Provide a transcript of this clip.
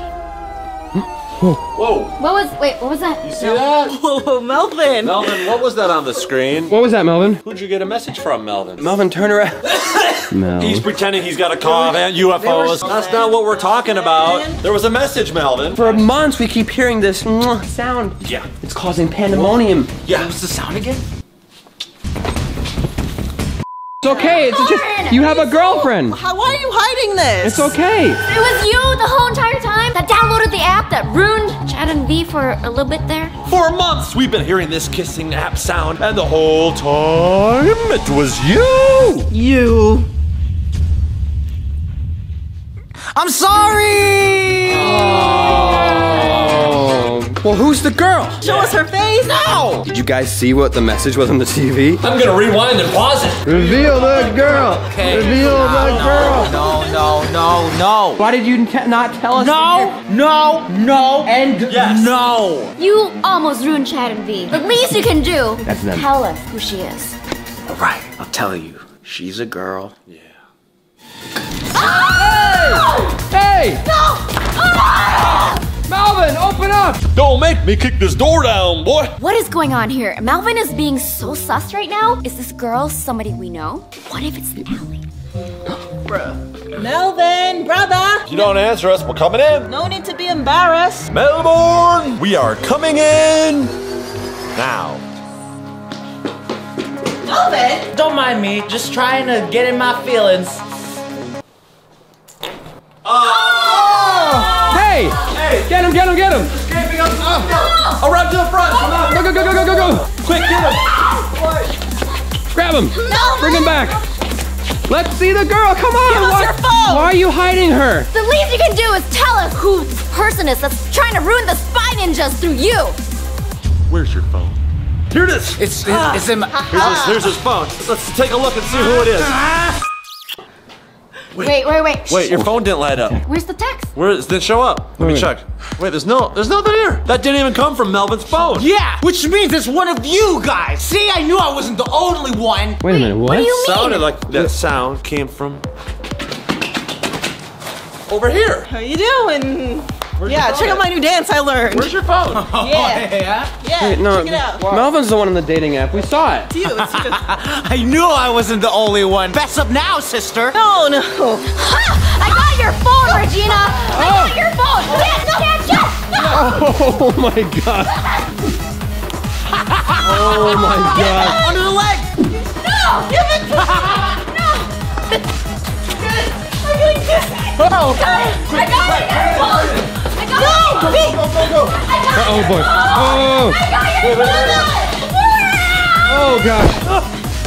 Whoa. What was, wait, what was that? You See that? Oh, Melvin. Melvin, what was that on the screen? What was that, Melvin? Who'd you get a message from, Melvin? Melvin, turn around. Mel. He's pretending he's got a cough and UFOs. That's not what we're talking about. There was a message, Melvin. For months, we keep hearing this sound. Yeah. It's causing pandemonium. Yeah. What's the sound again? It's okay. It's just you have a girlfriend. How, why are you hiding this? It's okay. It was you the whole entire time that downloaded the app that ruined Chad and V for a little bit there. For months, we've been hearing this kissing app sound, and the whole time it was you. You. I'm sorry! Oh. Well, who's the girl? Show us her face. No! Did you guys see what the message was on the TV? I'm gonna rewind and pause it. Reveal the girl. Okay. Reveal the girl. No, no, no, no. Why did you not tell us? No, no, no, and Yes. no. You almost ruined Chad and V. The least you can do, That's them. tell us who she is. All right, I'll tell you. She's a girl. Yeah. Hey! Ah! Melvin, open up! Don't make me kick this door down, boy. What is going on here? Melvin is being so sus right now. Is this girl somebody we know? What if it's Allie? Melvin, brother. If you don't answer us, we're coming in. No need to be embarrassed. Melvin, we are coming in now. Melvin. Don't mind me, just trying to get in my feelings. Hey! Get him, get him, get him! Around oh, to the front. Come on. Go, go, go, go, go, go, go! Quick, get him. Grab him! No, Bring him back! Let's see the girl, come on! Give us why, your phone. why are you hiding her? The least you can do is tell us who this person is that's trying to ruin the spy ninjas through you. Where's your phone? Here it is. It's, it's, it's in my. Uh-huh. Here's his, here's his phone. Let's take a look and see who it is. Uh-huh. Wait, wait, wait. Wait, your phone didn't light up. Where's the text? Where is? Didn't show up. Let me Wait. check. Wait, there's no, there's nothing here. That didn't even come from Melvin's phone. Yeah, which means it's one of you guys. See, I knew I wasn't the only one. Wait a minute, what? What do you mean? Sounded like that sound came from over here. How you doing? Where's yeah, check out my new dance I learned. Where's your phone? Oh, yeah. Yeah? Yeah. Wait, no, check it out. Melvin's the one on the dating app. We saw it. It's you. It's you. I knew I wasn't the only one. Fess up now, sister. no, no. Ha! I got your phone, Regina. I oh. got your phone. Oh. Yes, yes, yes. Oh my god. Oh my god. Under the leg. No! Give it to I'm getting dizzy. Oh, I got your. I got it. Go, go, go. I got Oh boy. Oh. Your. Oh gosh.